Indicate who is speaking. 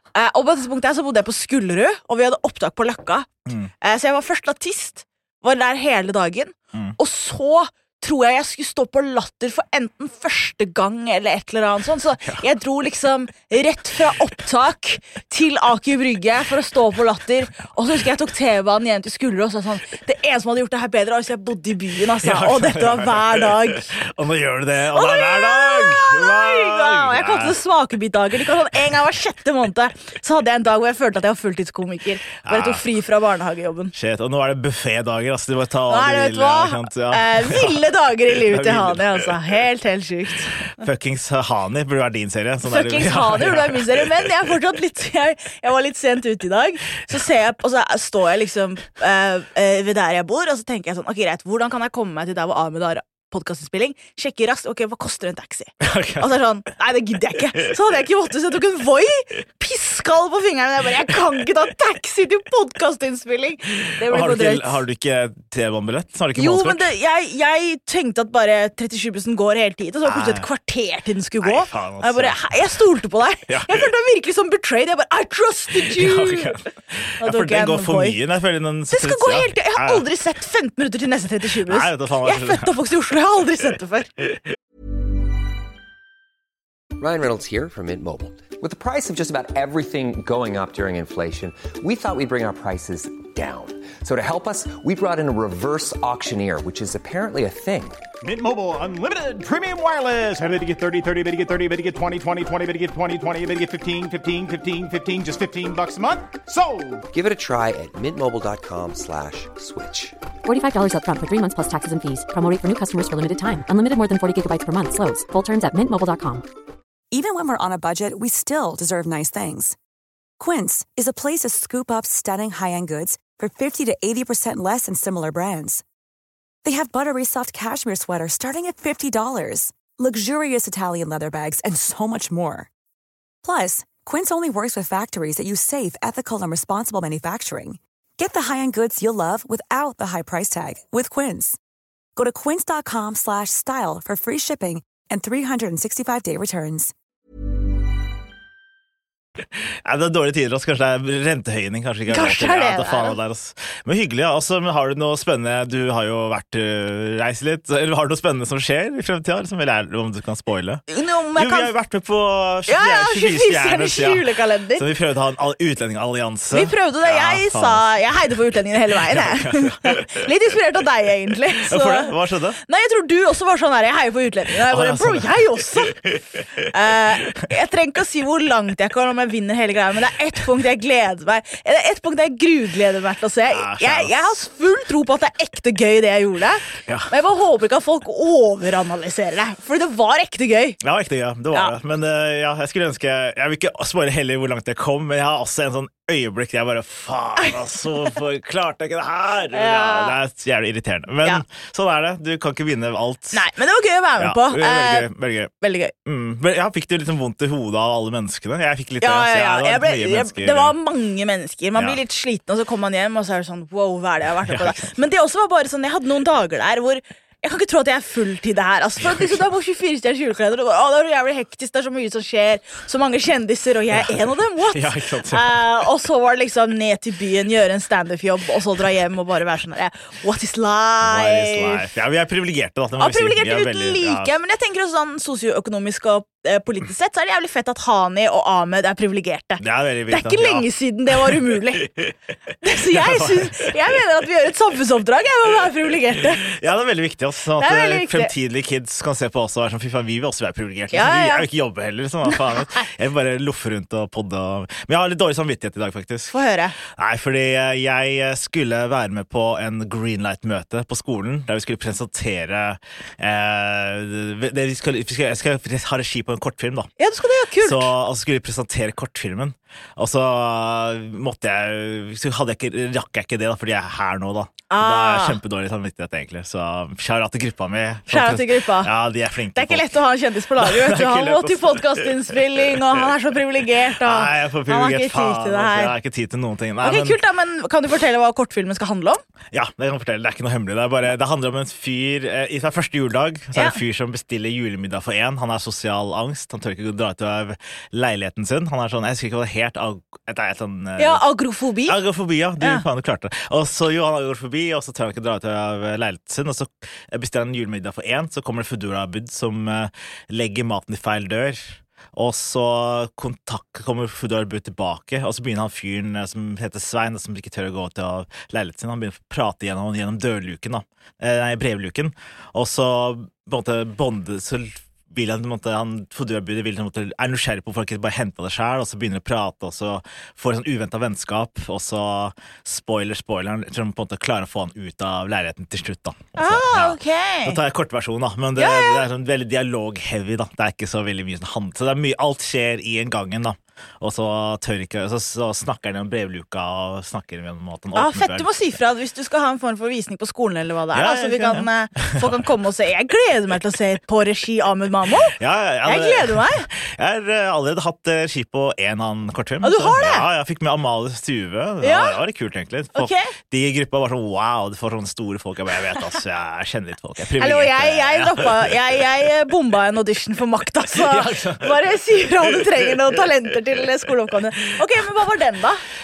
Speaker 1: Eh, og på dette punktet her så bodde jeg på Skullerud, og vi hadde opptak på Løkka.
Speaker 2: Mm.
Speaker 1: Eh, så jeg var først statist, var der hele dagen.
Speaker 2: Mm.
Speaker 1: Og så tror jeg jeg skulle stå på Latter for enten første gang eller et eller annet sånt. Så jeg dro liksom rett fra opptak til Aker Brygge for å stå på Latter. Og så husker jeg jeg tok T-banen hjem til Skulderud og sa sånn Det eneste som hadde gjort det her bedre, var hvis jeg bodde i byen. Altså.
Speaker 2: Ja.
Speaker 1: Og dette var hver dag.
Speaker 2: Og nå gjør du det, og det er hver dag! Hver
Speaker 1: Ja, jeg
Speaker 2: dag.
Speaker 1: det smakebitdager. Liksom sånn, en gang hver sjette måned Så hadde jeg en dag hvor jeg følte at jeg var fulltidskomiker. Bare tok fri fra barnehagejobben.
Speaker 2: Shit, og nå er det buffédager. Altså, du bare ta
Speaker 1: er det? Eh, ville dager i livet til Hani. Altså. Helt, helt sjukt.
Speaker 2: Fuckings Hani burde vært din serie. Sånn
Speaker 1: Fuckings Hani burde vært min serie, men jeg er fortsatt litt Jeg, jeg var litt sent ute i dag. Så ser jeg, og så står jeg liksom øh, øh, ved der jeg bor, og så tenker jeg sånn Ok, greit, hvordan kan jeg komme meg til der hvor Ahmed har podkastinnspilling? Sjekker raskt. Ok, hva koster en taxi?
Speaker 2: Okay.
Speaker 1: Og så er det sånn, nei det gidder jeg ikke Så hadde jeg ikke måttet, så jeg tok en Voi piskall på fingeren Men jeg bare, jeg kan ikke ta taxi til podkastinnspilling! Det ble for drøyt
Speaker 2: har du ikke T-banebillett? Har du ikke
Speaker 1: Jo, men det, jeg, jeg tenkte at bare 37-bussen går hele tiden og Så var det plutselig et kvarter til den skulle gå
Speaker 2: Nei, faen,
Speaker 1: Og jeg bare,
Speaker 2: altså.
Speaker 1: Jeg stolte på deg
Speaker 2: Ja.
Speaker 1: Jeg følte meg virkelig som betrayed Jeg bare, I trusted you
Speaker 2: Ja, okay.
Speaker 1: Jeg
Speaker 2: den
Speaker 1: en
Speaker 2: går for mye. Jeg føler den
Speaker 1: Det skal gå helt tiden Jeg har aldri sett 15 minutter til neste 37-buss
Speaker 2: Nei, vet du faen hva-
Speaker 1: Jeg er født og oppvokst i Oslo
Speaker 3: Ryan Reynolds here from Mint Mobile. With the price of just about everything going up during inflation, we thought we'd bring our prices down. So to help us, we brought in a reverse auctioneer, which is apparently a thing.
Speaker 4: Mint Mobile unlimited premium wireless. Ready to get 30, 30, bit to get 30, bit to get 20, 20, 20, bit to get 20, 20, bit to get 15, 15, 15, 15 just 15 bucks a month. So,
Speaker 3: Give it a try at mintmobile.com slash switch.
Speaker 5: $45 upfront for three months plus taxes and fees. Promo rate for new customers for limited time. Unlimited more than 40 gigabytes per month. Slows. Full terms at mintmobile.com.
Speaker 6: Even when we're on a budget, we still deserve nice things. Quince is a place to scoop up stunning high-end goods for 50 to 80% less than similar brands. They have buttery soft cashmere sweaters starting at $50, luxurious Italian leather bags, and so much more. Plus, Quince only works with factories that use safe, ethical, and responsible manufacturing. Get the high-end goods you'll love without the high price tag with Quince. Go to quince.com slash style for free shipping and 365-day returns.
Speaker 2: Ja, det er dårlige tider, altså. Kanskje det er rentehøyning. Kanskje ikke
Speaker 1: Kanskje er det
Speaker 2: ja,
Speaker 1: det
Speaker 2: faen
Speaker 1: er.
Speaker 2: der, altså. Men hyggelig. ja. Altså, men har du noe spennende Du har jo vært uh, reist litt. Eller har du noe spennende som skjer i fremtida? Liksom, eller er om du kan spoile?
Speaker 1: Nå,
Speaker 2: Jo, vi har jo vært med på
Speaker 1: Ja, ja,
Speaker 2: 24
Speaker 1: 24-stjerners julekalender.
Speaker 2: Så vi prøvde å ha en all- utlendingallianse.
Speaker 1: Vi prøvde det.
Speaker 2: Ja,
Speaker 1: Jeg sa Jeg heide på utlendingene hele veien, jeg. Litt inspirert av deg, egentlig.
Speaker 2: Ja,
Speaker 1: Så.
Speaker 2: Hva skjedde?
Speaker 1: Nei, jeg tror du også var sånn her. Jeg heier på utlendingene. Jeg bare,
Speaker 2: ja,
Speaker 1: bro,
Speaker 2: sånn.
Speaker 1: jeg også! Uh, jeg trenger ikke å si hvor langt jeg kan om jeg vinner hele greia, men det er ett punkt jeg gleder meg Det er ett punkt jeg grugleder meg til å se. Jeg, jeg har full tro på at det er ekte gøy, det jeg gjorde.
Speaker 2: Ja.
Speaker 1: Men jeg bare håper ikke at folk overanalyserer det, for det var ekte gøy.
Speaker 2: Ja, ekte, ja. Det var det. Men eh, ja, jeg skulle ønske Jeg vil ikke spørre heller hvor langt jeg kom, men jeg har også en sånn øyeblikk der jeg bare Faen, altså! Hvorfor klarte jeg ikke det her? Ja. det er jævlig irriterende. Men
Speaker 1: Ja.
Speaker 2: sånn er det. Du kan ikke vinne alt.
Speaker 1: Nei, men det var gøy å være med
Speaker 2: Ja,
Speaker 1: på.
Speaker 2: veldig
Speaker 1: Eh,
Speaker 2: gøy. Veldig gøy.
Speaker 1: veldig gøy.
Speaker 2: Mm. Men jeg fikk det litt sånn vondt i hodet av alle menneskene. Jeg fikk litt
Speaker 1: Ja,
Speaker 2: det, så
Speaker 1: ja, ja.
Speaker 2: det
Speaker 1: Jeg
Speaker 2: var
Speaker 1: ble, jeg, det var mange mennesker. Man
Speaker 2: Ja.
Speaker 1: blir litt sliten, og så kommer man hjem, og så er det sånn wow, hva er det jeg har vært med på
Speaker 2: Ja,
Speaker 1: da? Men det også var bare sånn, jeg hadde noen dager der hvor jeg kan ikke tro at jeg er fulltid her. Altså, for liksom, det er på 24 stjerners julekalender, det, det er jævlig hektisk, det er så mye som skjer, så mange kjendiser, og jeg er en av dem. What?
Speaker 2: Ja,
Speaker 1: uh, og så var det liksom ned til byen, gjøre en standup-jobb, og så dra hjem og bare være sånn der, What is
Speaker 2: What is
Speaker 1: life?
Speaker 2: Ja, vi er privilegerte, da. Det
Speaker 1: Ja,
Speaker 2: vi si.
Speaker 1: Privilegerte
Speaker 2: er
Speaker 1: uten
Speaker 2: veldig-
Speaker 1: like,
Speaker 2: ja.
Speaker 1: men jeg tenker også sånn sosioøkonomisk og politisk sett så er det jævlig fett at Hani og Ahmed er privilegerte.
Speaker 2: Det er
Speaker 1: Det er ikke
Speaker 2: ja.
Speaker 1: lenge siden det var umulig. Så jeg, synes, jeg mener at vi gjør et samfunnsoppdrag med å være privilegerte.
Speaker 2: Ja, det er veldig viktig. Også, sånn at
Speaker 1: er veldig
Speaker 2: eh,
Speaker 1: viktig.
Speaker 2: fremtidige kids kan se på oss og være sånn Fy faen, vi vil også være privilegerte.
Speaker 1: Ja,
Speaker 2: Liksom.
Speaker 1: ja,
Speaker 2: Vi er jo ikke jobbe heller. Liksom. Faen. Jeg vil bare loffe rundt og podde. Og... Men jeg har litt dårlig samvittighet i dag, faktisk.
Speaker 1: Få høre.
Speaker 2: Nei, fordi eh, jeg skulle være med på en Greenlight-møte på skolen, der vi skulle presentere eh, det, vi skal, vi skal, Jeg skal ha regi på en kortfilm, da.
Speaker 1: Ja, det skal det, kult.
Speaker 2: Så, og så skulle vi presentere kortfilmen. Og så måtte jeg Så hadde jeg ikke, rakk jeg ikke det, da, fordi jeg er her nå, da. Da er jeg
Speaker 1: Ah.
Speaker 2: kjempedårlig samvittighet, egentlig. Så shout-out til gruppa mi.
Speaker 1: Til gruppa.
Speaker 2: Ja, de er flinke.
Speaker 1: Det er ikke
Speaker 2: folk.
Speaker 1: lett å ha en kjendis på laget. Vet du. Han må til podkastinnspilling, og han er så privilegert.
Speaker 2: Nei, jeg får
Speaker 1: Han har
Speaker 2: privilegert
Speaker 1: ikke tid til det
Speaker 2: altså.
Speaker 1: her.
Speaker 2: Jeg har ikke tid til noen ting. Nei,
Speaker 1: okay,
Speaker 2: men,
Speaker 1: kult da, men Kan du fortelle hva kortfilmen skal handle om?
Speaker 2: Ja, det kan jeg fortelle. Det er ikke noe hemmelig. Det, bare, det handler om en fyr eh, I sin første juledag så er det
Speaker 1: Ja.
Speaker 2: en fyr som bestiller julemiddag for én. Han har sosial angst. Han tør ikke dra ut av leiligheten sin. Han er sånn, Jeg husker ikke hva det het. ag- et, et sånn eh,
Speaker 1: Ja, Agrofobi.
Speaker 2: Agrofobi, ja. Du,
Speaker 1: Ja.
Speaker 2: faen, du klarte det. Og så jo, han har agrofobi, og så tør han ikke dra ut av leiligheten sin. Og så bestiller han julemiddag for én, så kommer det Foodora-bud som uh, legger maten i feil dør. Og så kontakt, kommer Foodora-bud tilbake, og så begynner han fyren eh, som heter Svein, som ikke tør å gå ut av leiligheten sin. Han begynner å prate gjennom, gjennom dørluken, da. Eh, Nei, brevluken. Og så på en måte bonde så vil han, på en måte, han Foodora-budet vil, på en måte, er nysgjerrig på folk bare hente det sjøl, og så begynner å prate, og så får de sånn uventa vennskap, og så spoiler, spoiler, han tror de på en måte klarer å få han ut av leiligheten til slutt, da. Så,
Speaker 1: Ah,
Speaker 2: ja.
Speaker 1: ok.
Speaker 2: Nå tar jeg kortversjonen, da, men det, det er sånn veldig dialog-heavy. da Det er ikke så veldig mye sånn hand... Så det er mye, alt skjer i en gangen, da. Og så tørker, Så, så snakker han om brevluka og snakker om at han
Speaker 1: Ah,
Speaker 2: Ja,
Speaker 1: fett, du må si fra hvis du skal ha en form for visning på skolen, eller hva det er.
Speaker 2: Ja,
Speaker 1: så
Speaker 2: skal-
Speaker 1: kan, eh, folk kan komme og se. Jeg gleder meg til å se på regi Ahmed Mamo!
Speaker 2: Ja, ja,
Speaker 1: Jeg gleder meg.
Speaker 2: Jeg har eh, allerede hatt regi på en annen kortfilm.
Speaker 1: Ja, du har
Speaker 2: så- Ja, jeg fikk med Amalie Stuve. Det
Speaker 1: Ja.
Speaker 2: var, det var kult, egentlig. Folk,
Speaker 1: okay.
Speaker 2: De i gruppa var sånn wow, du får sånne store folk. Jeg, bare, jeg vet, altså, jeg kjenner litt folk. Jeg
Speaker 1: Hallo, jeg, jeg, droppa, jeg, bomba en audition for Makt, så
Speaker 2: Ja, ikke sant.
Speaker 1: bare si fra om du trenger noen talenter til skoleoppgavene. Ok, men hva var den, da?